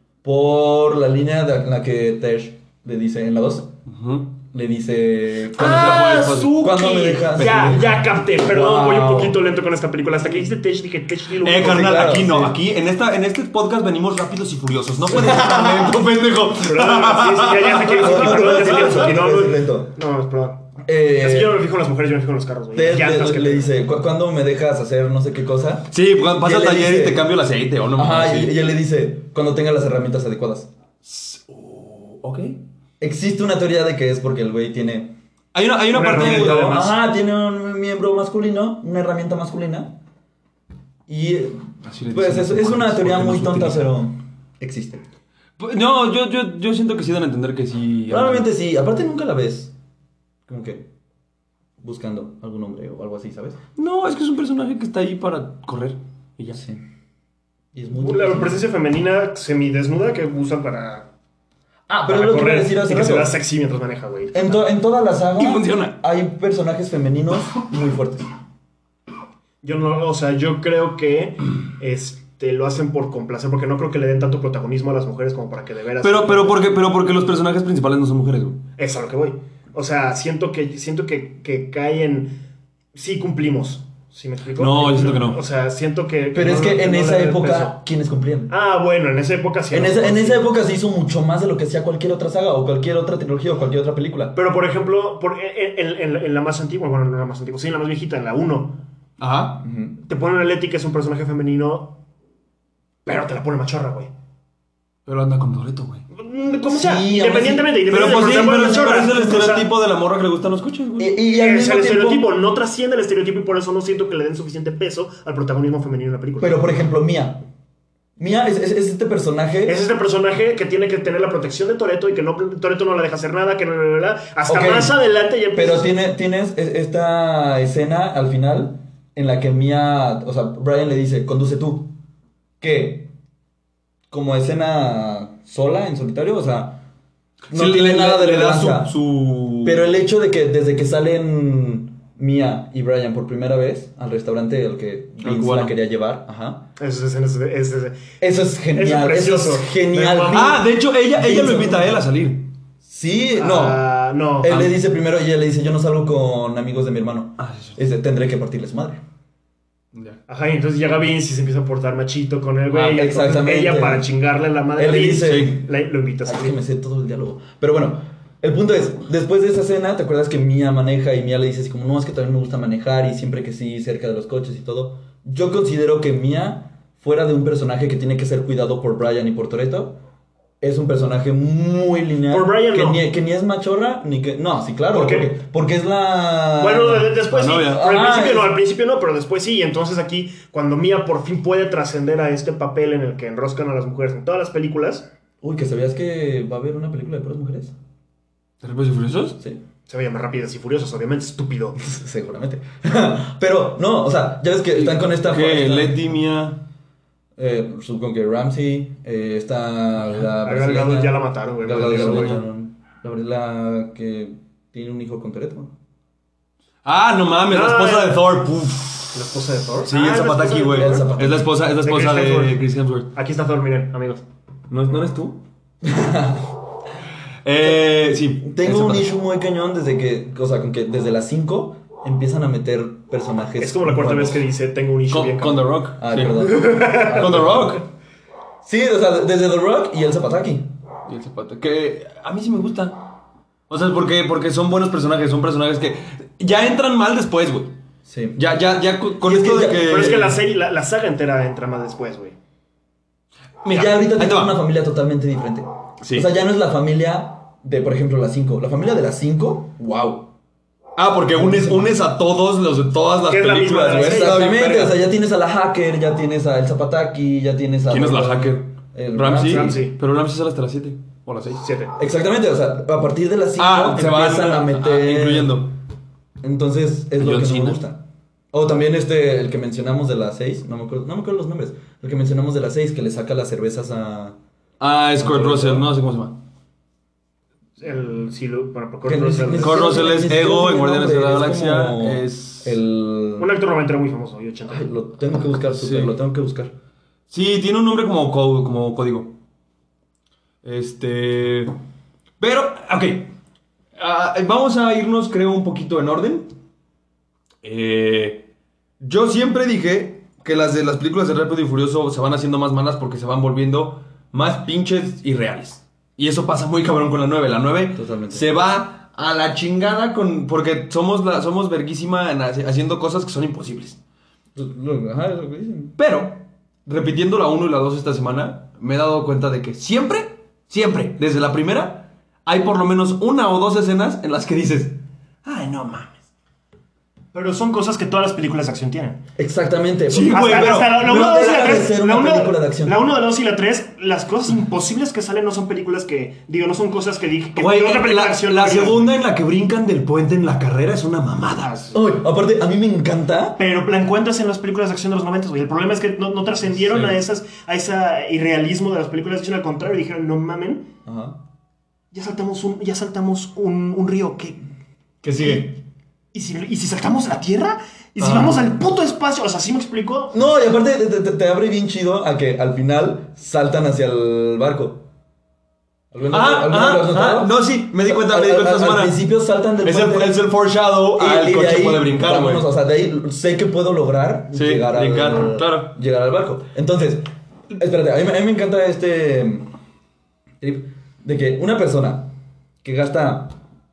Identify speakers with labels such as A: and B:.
A: Por la línea de- en la que Tesh le dice en la 2. Le dice. cuando se la
B: ¡Ah,
A: juega después, ¿Cuándo me
B: Suki!
A: dejas?
B: Ya, ya capté. Perdón,
A: Wow.
B: voy un poquito lento con esta película. Hasta que dijiste Tech, dije Tech y lo
C: Eh,
B: único.
C: carnal,
A: claro,
C: aquí no.
A: sí.
C: Aquí, en, esta, en este podcast venimos rápidos y furiosos. No puedes estar lento, pendejo.
B: Perdón, sí, sí, ya, ya sé que eres Suki, perdón, ya sé que eres Suki, no,
A: Es
B: no.
A: lento.
B: No, perdón.
A: Eh,
B: Es que yo no me fijo en las mujeres, yo me fijo en los carros, güey.
A: Tesh
B: Ya,
A: le,
B: antes que
A: le
B: te-
A: dice: "¿Cu- ¿Cuándo me dejas hacer no sé qué cosa?
C: Sí, pues, pasa
A: Y él
C: al
A: le
C: taller y
A: dice-
C: te cambio el aceite o no
A: Ajá,
C: mames,
A: y,
C: sí.
A: y él le dice, cuando tenga las herramientas adecuadas.
C: Ok.
A: Existe una teoría de que es porque el güey tiene...
C: Hay una, hay una
B: Una
C: parte.
B: herramienta, además.
A: Ajá, tiene un miembro masculino, una herramienta masculina. Y... eh,
C: Así le
A: Pues
C: dicen
A: es,
C: las
A: es
C: mujeres,
A: una teoría
C: porque no
A: muy
C: se
A: tonta,
C: utiliza.
A: pero existe.
C: Pues, No, yo, yo, yo siento que sí dan a entender que sí.
A: Probablemente sí, aparte nunca la ves. Como que... Buscando algún hombre o algo así, ¿sabes?
C: No, es que es un personaje que está ahí para correr. Y ya.
A: Sí. Y es muy...
B: La presencia femenina semidesnuda que usan para.
A: Ah, pero es
B: para
A: lo que iba a
B: correr
A: decir hace
B: y que se
A: rato.
B: vea sexy mientras maneja, güey.
A: En, to- en toda la saga
C: Y funciona.
A: hay personajes femeninos muy fuertes.
B: Yo no, o sea, yo creo que este, lo hacen por complacer, porque no creo que le den tanto protagonismo a las mujeres como para que de veras.
C: Pero, pero, porque, pero porque los personajes principales no son mujeres, güey.
B: Es a lo que voy. O sea, siento que, siento que, que caen. Sí, cumplimos. ¿Sí me explico?
C: No, yo siento que no.
B: O sea, siento que.
A: Pero es
B: no-
A: que en
B: no le
A: esa
B: den
A: época,
B: peso.
A: ¿quiénes cumplían?
B: Ah, bueno, en esa época sí.
A: En
B: ¿no?
A: esa, en esa época se hizo mucho más de lo que hacía cualquier otra saga o cualquier otra trilogía o cualquier otra película.
B: Pero por ejemplo, por, en, en- en- en la más antigua, bueno, no en la más antigua, sí, en la más viejita, en la 1,
C: Ajá.
B: te ponen a Leti, que es un personaje femenino, pero te la pone machorra, güey.
C: Pero anda con Doreto, güey.
B: Mm, Como sea,
A: Sí, aún
B: independientemente,
C: Pero
B: independientemente.
C: pues sí,
B: te la pone
C: pero sí, pero es el
B: O sea, eh,
C: estereotipo de la morra que le gustan los coches, güey.
A: Y, y al
B: es
A: mismo
B: el
A: tiempo-
B: estereotipo, no trasciende el estereotipo y por eso no siento que le den suficiente peso al protagonismo femenino en la película.
A: Pero por ejemplo, Mia. Mia es, es- es este personaje.
B: es este personaje que tiene que tener la protección de Toreto y que no, Toreto no la deja hacer nada, que no, no, no, no, hasta
A: Ok.
B: más adelante ya empieza.
A: Pero tiene, tienes e- esta escena al final en la que Mia. O sea, Brian le dice, conduce tú. Que. Como escena sola, en solitario, o sea. No
C: Sí,
A: tiene
C: le-
A: nada de
C: le da
A: relevancia.
C: su, su-
A: Pero el hecho de que desde que salen Mia y Brian por primera vez al restaurante al que Vince
C: cubano.
A: la quería llevar, ajá.
B: Es- es- es- es- es-
A: Eso es
B: Eso es
A: genial, eso
B: precioso.
A: es genial.
B: Me
C: Ah, de hecho, ella, ella lo
A: Vince.
C: invita a él a salir.
A: Sí,
B: Ah, no.
A: no. Él le dice primero y ella le dice, yo no salgo con amigos de mi hermano.
C: Ah, sí, sí.
A: Dice, tendré que partirle su madre.
B: Ajá, y entonces llega Vince y se empieza a portar machito con el güey.
A: Ah,
B: y entonces
A: exactamente.
B: Ella para chingarle la madre
A: Él le
B: a Vince,
A: dice-
B: la- lo invita a
A: Así que
B: salir.
A: me sé todo el diálogo. Pero bueno, El punto es, después de esa escena, ¿te acuerdas que Mia maneja y Mia le dice así como, no, es que también me gusta manejar y siempre que sí, cerca de los coches y todo? Yo considero que Mia, fuera de un personaje que tiene que ser cuidado por Brian y por Toreto, es un personaje muy lineal.
B: Por Brian
A: que,
B: no.
A: ni, que ni es machorra, ni que... No, sí, claro.
B: ¿Por qué?
A: Porque, porque es la...
B: Bueno, de- después
C: La
B: sí.
C: novia.
B: pero al
A: Ah,
B: principio
A: es-
B: no, al principio no, pero después sí. Y entonces aquí, cuando Mia por fin puede trascender a este papel en el que enroscan a las mujeres en todas las películas,
A: Uy, que sabías que va a haber una película de puras mujeres.
C: ¿Te y Furiosos?
A: Sí.
B: se va a llamar Rápidas y Furiosas, obviamente, estúpido.
A: Seguramente. Pero, no, o sea, ya ves que están con esta.
C: Que
A: esta-
C: Letty, Mia.
A: eh, supongo que Ramsey. eh, está la.
B: A Gal Gadot
A: brasileña,
B: ya la mataron, güey.
A: Gal Gadot pues ya la
B: Güey.
A: mataron. La verdad, la que tiene un hijo con Toretto.
C: Ah, no mames, la
B: Ah,
C: esposa
B: eh.
C: de Thor. puf.
B: ¿La esposa de Thor?
C: Sí,
B: Ah,
C: el
B: es la esposa
C: Zapataki,
B: de
C: güey.
B: Thor.
A: El Zapataki.
C: Es la esposa, es la
B: De
C: esposa
B: Chris
C: de
B: Hemsworth.
C: Chris Hemsworth.
B: Aquí está Thor, miren, amigos.
C: ¿No, ¿No eres tú? eh, sí.
A: Tengo
C: Esa
A: un
C: pata.
A: issue muy cañón desde que. O sea, con que desde las 5 empiezan a meter personajes.
B: Es como la cuarta
A: nuevos.
B: vez que dice, tengo un issue bien
C: Con, con The
B: cabrón".
C: Rock.
A: Ah,
C: sí.
A: perdón.
C: Con The Rock.
A: Sí, o sea, desde The Rock y el Zapataki.
C: Y el zapato. Que a mí sí me gusta. O sea, porque, porque son buenos personajes. Son personajes que ya entran mal después, güey.
A: Sí.
C: Ya, ya, ya con, con
A: Y es
C: esto
A: que
C: de
A: ya-
C: que.
B: Pero es que la serie, la, la saga entera entra más después, güey.
C: Mira,
A: ya ahorita
C: ahí te
A: tenemos
C: va.
A: una familia totalmente diferente.
C: Sí.
A: O sea, ya no es la familia de, por ejemplo, las 5. La familia de las 5, wow.
C: Ah, porque unes, unes a todos los de todas las
B: Que es la
C: películas,
B: misma de la
C: güey.
B: serie.
C: Está bien
A: Exactamente.
C: verga.
A: O sea, ya tienes a la hacker, ya tienes a el Zapataki, ya tienes a.
C: ¿Quién es la hacker?
A: El
C: Ramsey.
B: Ramsey.
C: Pero Ramsey sale hasta las 7 o las 6.
B: Siete.
A: Exactamente, o sea, a partir de las 5
C: Ah, se van
A: empiezan a meter.
C: ah, incluyendo.
A: Entonces es
C: A
A: lo
C: John
A: que no
C: Cena.
A: me gusta. O también este, el que mencionamos de las 6, no me acuerdo, no me acuerdo los nombres. El que mencionamos de las 6 que le saca las cervezas a.
C: Ah, es Kurt Russell, no sé cómo se llama.
B: El, sí, lo- bueno, por
A: que
B: Kurt
A: ni si-
B: Russell.
A: ni
C: Kurt
A: siquiera-
C: Russell es
A: ni siquiera
C: Ego en
A: tiene
C: Guardianes de la
A: nombre, es
C: Galaxia,
A: como
C: es-
A: El.
B: Un actor noventero muy famoso, y 80.
A: Ay, lo tengo que buscar, super,
C: Sí.
A: lo tengo que buscar.
C: Sí, tiene un nombre como, co- como código. Este. Pero, ok. Ah, vamos a irnos, creo, un poquito en orden. Eh, yo siempre dije que las de las películas de Rápido y Furioso se van haciendo más malas porque se van volviendo más pinches y reales. Y eso pasa muy cabrón con la 9. La 9
A: Totalmente.
C: se va a la chingada con. Porque somos, la, somos verguísima en hace- haciendo cosas que son imposibles.
A: Lo- Ajá, es lo que dicen.
C: Pero, repitiendo la 1 y la 2 esta semana, me he dado cuenta de que siempre, siempre, desde la primera, hay por lo menos una o dos escenas en las que dices, ay, no mames.
B: Pero son cosas que todas las películas de acción tienen.
A: Exactamente.
C: Sí,
A: porque-
C: güey, pero-
B: la
C: pero
B: 1, 2 y
A: deja
B: la
A: de
B: 3.
A: ser
B: La
A: una
B: 1,
A: película de acción.
B: la 2 y la 3, las cosas imposibles que salen no son películas que. Digo, no son cosas que dije. Que
C: Güey,
B: otra película de
C: la,
B: acción
C: la
B: no haría.
C: segunda en la que brincan del puente en la carrera es una mamada.
A: Ay, aparte, a mí me encanta.
B: Pero la encuentras en las películas de acción de los 90, güey. El problema es que no, no trascendieron
C: Sí.
B: a esas a ese irrealismo de las películas de acción. Al contrario, dijeron, no mamen,
A: Ajá.
B: ya saltamos un, ya saltamos un, un río. ¿qué?
C: ¿Qué sigue?
B: ¿Y, si, ¿Y si saltamos la tierra? ¿Y si
C: Ah.
B: vamos al puto espacio? O sea, ¿sí me explico?
A: No, y aparte te, te- te abre bien chido a que al final saltan hacia el barco. ¿Alguna-
C: Ah, ah,
A: alguna vez lo has
C: ah,
A: notado?
C: no, sí, me di cuenta, me di
A: Al-
C: cuenta
A: al-
C: esta semana.
A: Al principio saltan del
C: Es el,
A: puente
C: es el foreshadow
A: y-
C: al
A: y de
C: coche
A: ahí,
C: puede brincar, güey.
A: vámonos, O sea, de ahí sé que puedo lograr
C: Sí,
A: llegar,
C: brincar,
A: al,
C: claro.
A: llegar al barco. Entonces, espérate, a mí, me- a mí me encanta este mm, trip de que una persona que gasta